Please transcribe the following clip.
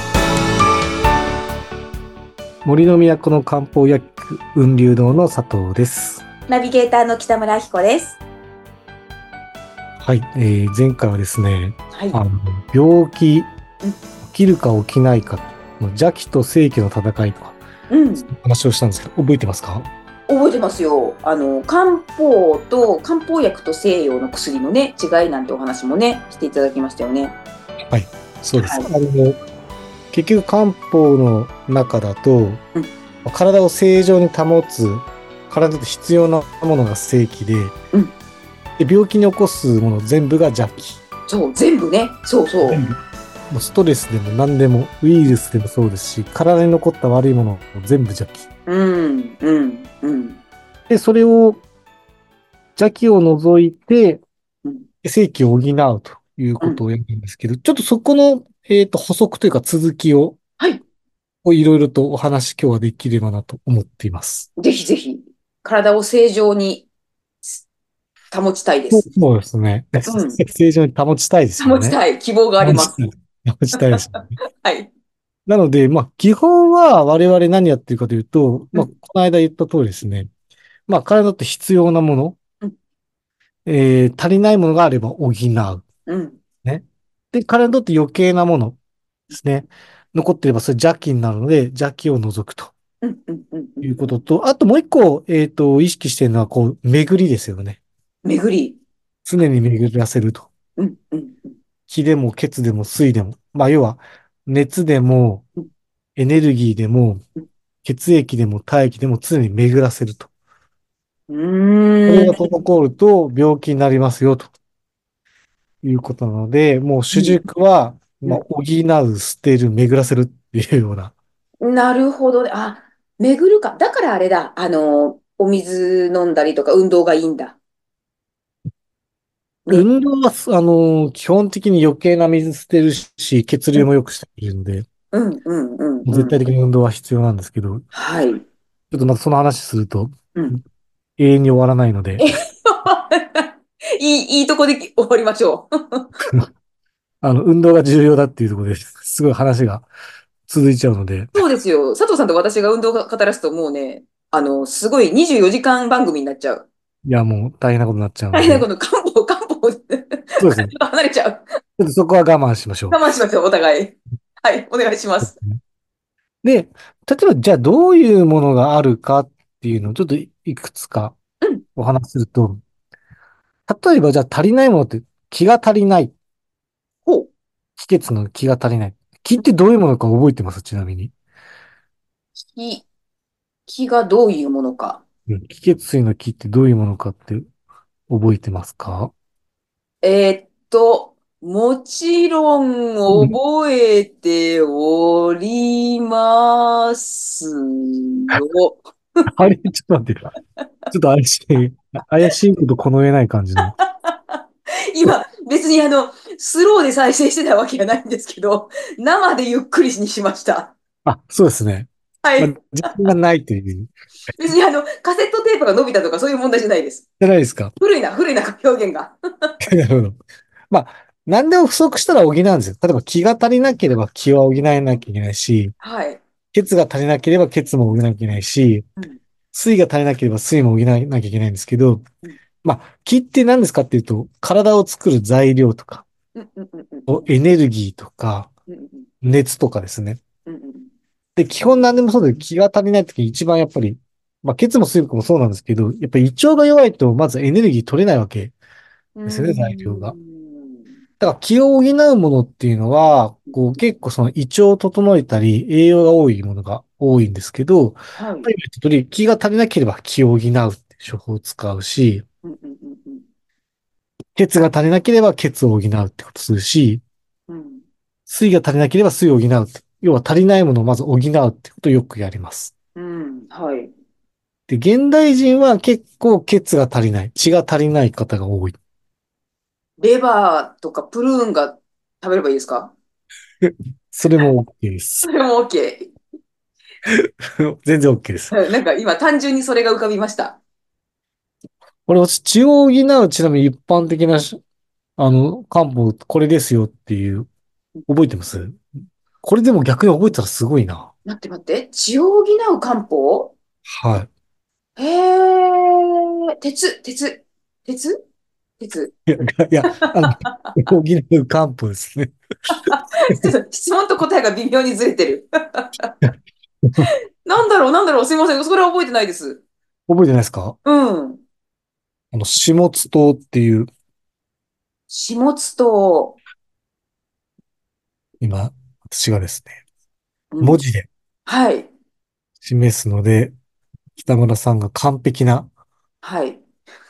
森の都の漢方薬局雲流堂の佐藤です。ナビゲーターの北村彦です。はい、えー前回はですね、はい。あの病気、起きるか起きないか、の邪気と正気の戦いとかうん、話をしたんですけど、覚えてますか覚えてますよ。あの漢方と漢方薬と西洋の薬のね違いなんてお話もねしていただきましたよね。そうです。はいあの結局漢方の中だと、体を正常に保つ、体で必要なものが正気で、うんで病気に起こすもの全部が邪気。そう全部ね。そうそう。もうストレスでも何でも、ウイルスでもそうですし、体に残った悪いものを全部邪気。うんうんうんで、それを、邪気を除いて、うん。正気を補うということをやるんですけど、ちょっとそこの、えっ、と、補足というか続きを、はい。をいろいろとお話今日はできればなと思っています。ぜひぜひ体を正常に保ちたいでそうす。そうですね。うん正常に保ちたいですよね。保ちたい希望があります。保ちたいですよね。はい。なので、まあ、基本は我々何やってるかというと、まあ、うこの間言った通りですね。まあ、体って必要なものうん、えー、足りないものがあれば補う。うんで、体にとって余計なものですね。残ってればそれ邪気になるので、邪気を除くとうんうんうんういん。うことと、あともう一個、えっと、意識してるのは、こう、巡りですよね。巡り。常に巡らせると。うんうんうん。気でも、血でも、水でも。まあ、要は、熱でもうん、エネルギーでもうん、血液でも、体液でも常に巡らせると。これがうーん。滞ると病気になりますよ、ということなので、もう主軸は、うんまあ、補う、捨てる、巡らせるっていうような。なるほどね。あ、巡るか。だからあれだ。あの、お水飲んだりとか運動がいいんだ。ね運動はす、あのー基本的に余計な水捨てるし、血流も良くしてくれるので、うんうんうんうん。絶対的に運動は必要なんですけど、ちはい。 ょっとまたその話するとうん。永遠に終わらないので、いい、いいとこで終わりましょう。 あの、運動が重要だっていうところです。すごい話が続いちゃうので、そうですよ。佐藤さんと私が運動を語らすともうね、あの、すごい24時間番組になっちゃう。いや、もう大変なことになっちゃうの大で、変な こと、漢方、漢方、そうですね。ち離れちゃう。ょっとそこは我慢しましょう。我慢しましょう、お互い。はい、お願いします。 で、例えば、じゃあどういうものがあるかっていうのをちょっといくつかうんお話しすると、例えば、じゃあ足りないものって気が足りない。ほう。気血の気が足りない。気ってどういうものか覚えてますちなみに。気、気がどういうものか。気血水の気ってどういうものかって覚えてます かえーっと、もちろん覚えておりますよ。あれちょっと待って。ちょっと怪しい。怪しいことこの上ない感じの。今、別にあの、スローで再生してたわけじゃないんですけど、生でゆっくりにしました。あ、そうですね。まはあい。時間がないという。別にあの、カセットテープが伸びたとかそういう問題じゃないです。じゃないですか。古いな、古いな、表現が。なるほど。まあ、何でも不足したら補うんですよ。例えば気が足りなければ気は補えなきゃいけないし、はい。血が足りなければ血も補えなきゃいけないしうん、水が足りなければ水も補えなきゃいけないんですけどうん、まあ、気って何ですかっていうと、体を作る材料とか、うんうんうんうん。エネルギーとか、うんうん熱とかですね。うんうんで、基本何でもそうで気が足りない時に一番やっぱり、まあ、血も水分もそうなんですけど、やっぱり胃腸が弱いとまずエネルギー取れないわけうんですよね材料がうんだから気を補うものっていうのは、こう結構その胃腸を整えたり、栄養が多いものが多いんですけど、はい。プライベートり気が足りなければ気を補うっていう処方を使うし、うんうんうんうん血が足りなければ血を補うってことするし、うん水が足りなければ水を補うって。要は足りないものをまず補うってことをよくやります。うん、はい。で、現代人は結構血が足りない、血が足りない方が多い。レバーとかプルーンが食べればいいですかそれも OK です そ。れも OK。全然 OK です。 なんか今単純にそれが浮かびました。これ、血を補う、ちなみに一般的なしあの、漢方これですよっていう、覚えてますこれでも逆に覚えてたらすごいな。待って待って。血を補う漢方はい。へえ、鉄、鉄、鉄鉄。 いや、いや、あの、補う漢方ですね。ちょっと質問と答えが微妙にずれてる。 なんだろう、なんだろう、すいません。それは覚えてないです。覚えてないですかうん。あの、下津島っていう、始末と、今、私がですね、うん文字ではい、示すので、北村さんが完璧な。 はい。